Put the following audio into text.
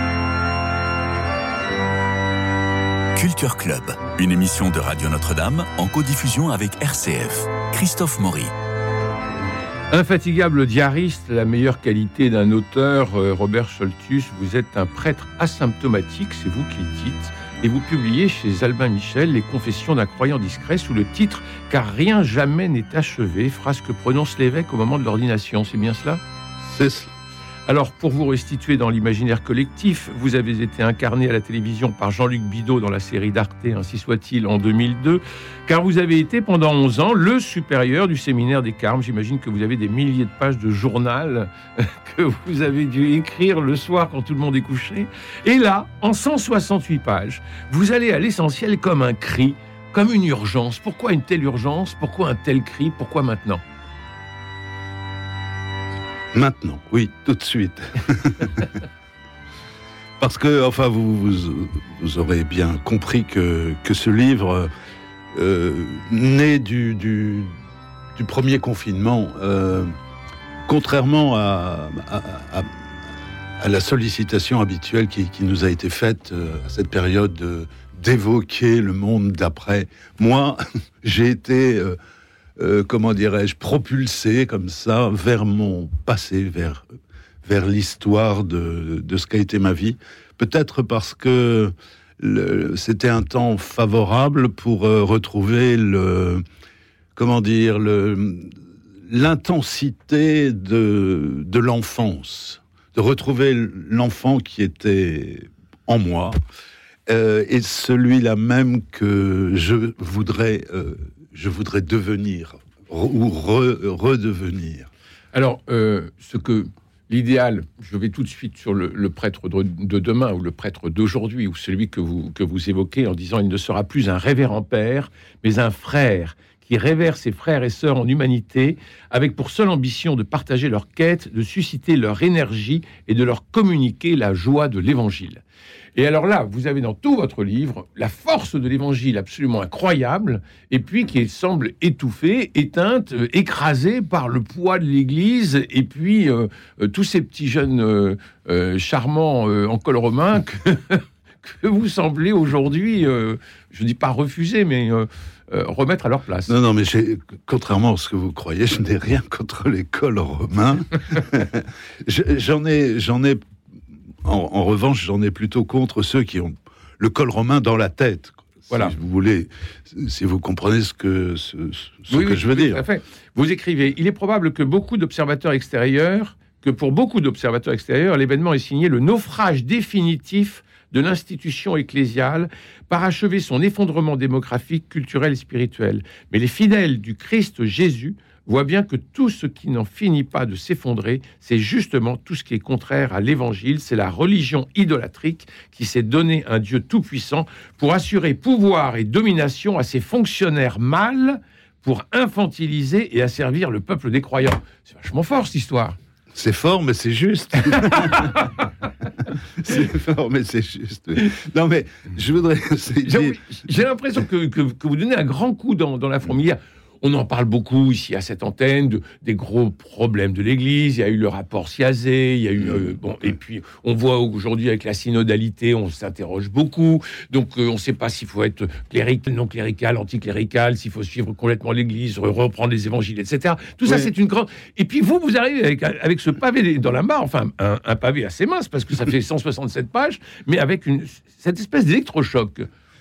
Culture Club, une émission de Radio Notre-Dame en codiffusion avec RCF. Christophe Maury. Infatigable diariste, la meilleure qualité d'un auteur, euh, Robert Scholtus, vous êtes un prêtre asymptomatique, c'est vous qui le dites, et vous publiez chez Albin Michel Les Confessions d'un croyant discret sous le titre Car rien jamais n'est achevé, phrase que prononce l'évêque au moment de l'ordination, c'est bien cela? C'est cela. Alors, pour vous restituer dans l'imaginaire collectif, vous avez été incarné à la télévision par Jean-Luc Bidot dans la série d'Arte, ainsi soit-il, en 2002, car vous avez été pendant 11 ans le supérieur du séminaire des Carmes. J'imagine que vous avez des milliers de pages de journal que vous avez dû écrire le soir quand tout le monde est couché. Et là, en 168 pages, vous allez à l'essentiel comme un cri, comme une urgence. Pourquoi une telle urgence? Pourquoi un tel cri? Pourquoi maintenant? Maintenant, oui, tout de suite. Parce que, enfin, vous, vous, aurez bien compris que, que ce livre, euh, né du, du, premier confinement, euh, contrairement à, à, la sollicitation habituelle qui, qui, nous a été faite euh, à cette période d'évoquer le monde d'après, moi, j'ai été euh, comment dirais-je, propulsé comme ça vers mon passé, vers, vers l'histoire de, de, ce qu'a été ma vie. Peut-être parce que c'était un temps favorable pour euh, retrouver le, comment dire, l'intensité de, de l'enfance, de retrouver l'enfant qui était en moi. Euh, et celui-là même que je voudrais je voudrais devenir ou redevenir. Alors, euh, ce que l'idéal, je vais tout de suite sur le, prêtre de, demain ou le prêtre d'aujourd'hui ou celui que vous, que vous évoquez en disant il ne sera plus un révérend père, mais un frère qui révère ses frères et sœurs en humanité, avec pour seule ambition de partager leur quête, de susciter leur énergie et de leur communiquer la joie de l'Évangile. Et alors là, vous avez dans tout votre livre la force de l'évangile absolument incroyable, et puis qui semble étouffée, éteinte, euh, écrasée par le poids de l'Église, et puis euh, euh, tous ces petits jeunes charmants en col romain que, vous semblez aujourd'hui, je ne dis pas refuser, mais remettre à leur place. Non, non, mais contrairement à ce que vous croyez, je n'ai rien contre l'école romain. j'en ai, j'en ai en, revanche, j'en ai plutôt contre ceux qui ont le col romain dans la tête. Voilà. Si vous voulez, si vous comprenez ce que, ce, que je veux dire. fait. Vous écrivez Il est probable que beaucoup d'observateurs extérieurs, que pour beaucoup d'observateurs extérieurs, l'événement est signé le naufrage définitif de l'institution ecclésiale, parachever son effondrement démographique, culturel et spirituel. Mais les fidèles du Christ Jésus voit bien que tout ce qui n'en finit pas de s'effondrer, c'est justement tout ce qui est contraire à l'évangile, c'est la religion idolâtrique qui s'est donné un Dieu tout-puissant pour assurer pouvoir et domination à ses fonctionnaires mâles, pour infantiliser et asservir le peuple des croyants. C'est vachement fort cette histoire. C'est fort, mais c'est juste. c'est fort, mais c'est juste. Non, mais je voudrais. J'ai l'impression que, vous donnez un grand coup dans, dans la fourmilière. On en parle beaucoup ici à cette antenne de, des gros problèmes de l'Église. Il y a eu le rapport Siazé, il y a eu euh, bon, et puis on voit aujourd'hui avec la synodalité, on s'interroge beaucoup. Donc euh, on ne sait pas s'il faut être clérical, non clérical, anticlérical, s'il faut suivre complètement l'Église, reprendre les évangiles, etc. Tout ça, c'est une grande. Et puis vous, vous arrivez avec, avec ce pavé dans la main, enfin un, un pavé assez mince parce que ça fait 167 pages, mais avec une, cette espèce d'électrochoc.